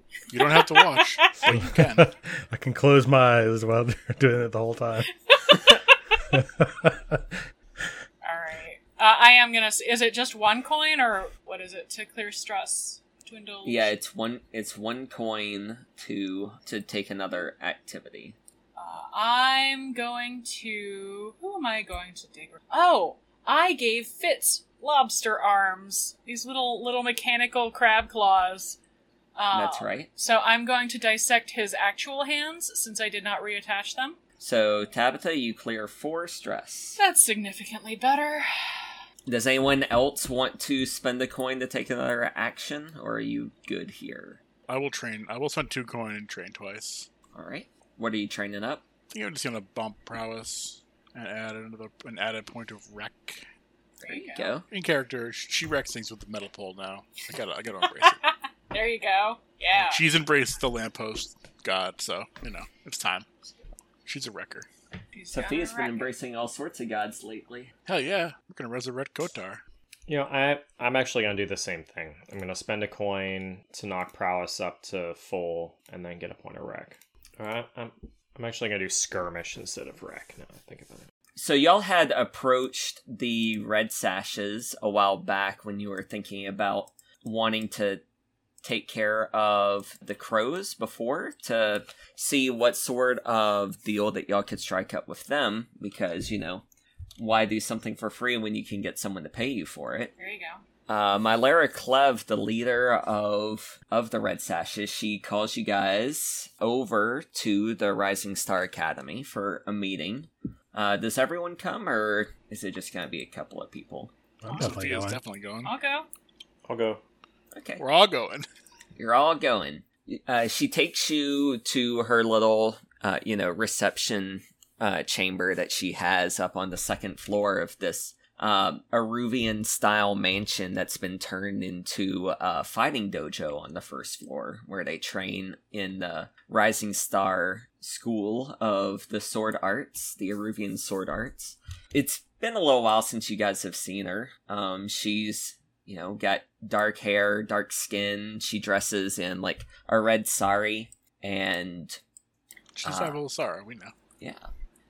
You don't have to watch, but you can. I can close my eyes while they're doing it the whole time. All right. Uh, I am gonna. s- Is it just one coin or what is it to clear stress? To indulge? Yeah, it's one it's one coin to to take another activity. Uh, I'm going to. Who am I going to dig? Oh, I gave Fitz lobster arms. These little little mechanical crab claws. Uh, That's right. So I'm going to dissect his actual hands since I did not reattach them. So Tabitha, you clear four stress. That's significantly better. Does anyone else want to spend a coin to take another action, or are you good here? I will train. I will spend two coin and train twice. All right. What are you training up? I think I'm just gonna bump prowess and add another an added point of wreck. There you go. In character, sh- she wrecks things with the metal pole now. I gotta, I gotta embrace it. There you go. Yeah. She's embraced the lamppost god, so you know it's time. She's a wrecker. She's got Sophia's her been racket. embracing all sorts of gods lately. Hell yeah, we're gonna resurrect Kotar. You know, I I'm actually gonna do the same thing. I'm gonna spend a coin to knock prowess up to full, and then get a point of wreck. All right. I'm I'm actually gonna do skirmish instead of wreck. Now I think about it. So y'all had approached the red sashes a while back when you were thinking about wanting to take care of the crows before to see what sort of deal that y'all could strike up with them because, you know, why do something for free when you can get someone to pay you for it? There you go. Uh, Mylara Clev, the leader of of the Red Sashes, she calls you guys over to the Rising Star Academy for a meeting. Uh, does everyone come, or is it just gonna be a couple of people? I'm definitely Sophia's going. definitely going. I'll go. I'll go. Okay, We're all going. you're all going. Uh, she takes you to her little, uh, you know, reception uh, chamber that she has up on the second floor of this um Aruvian style mansion that's been turned into a fighting dojo on the first floor, where they train in the Rising Star School of the Sword Arts, the Aruvian Sword Arts. It's been a little while since you guys have seen her. Um, she's you know, got dark hair, dark skin. She dresses in like a red sari, and She's Ah. uh, little Sarah. We know. yeah,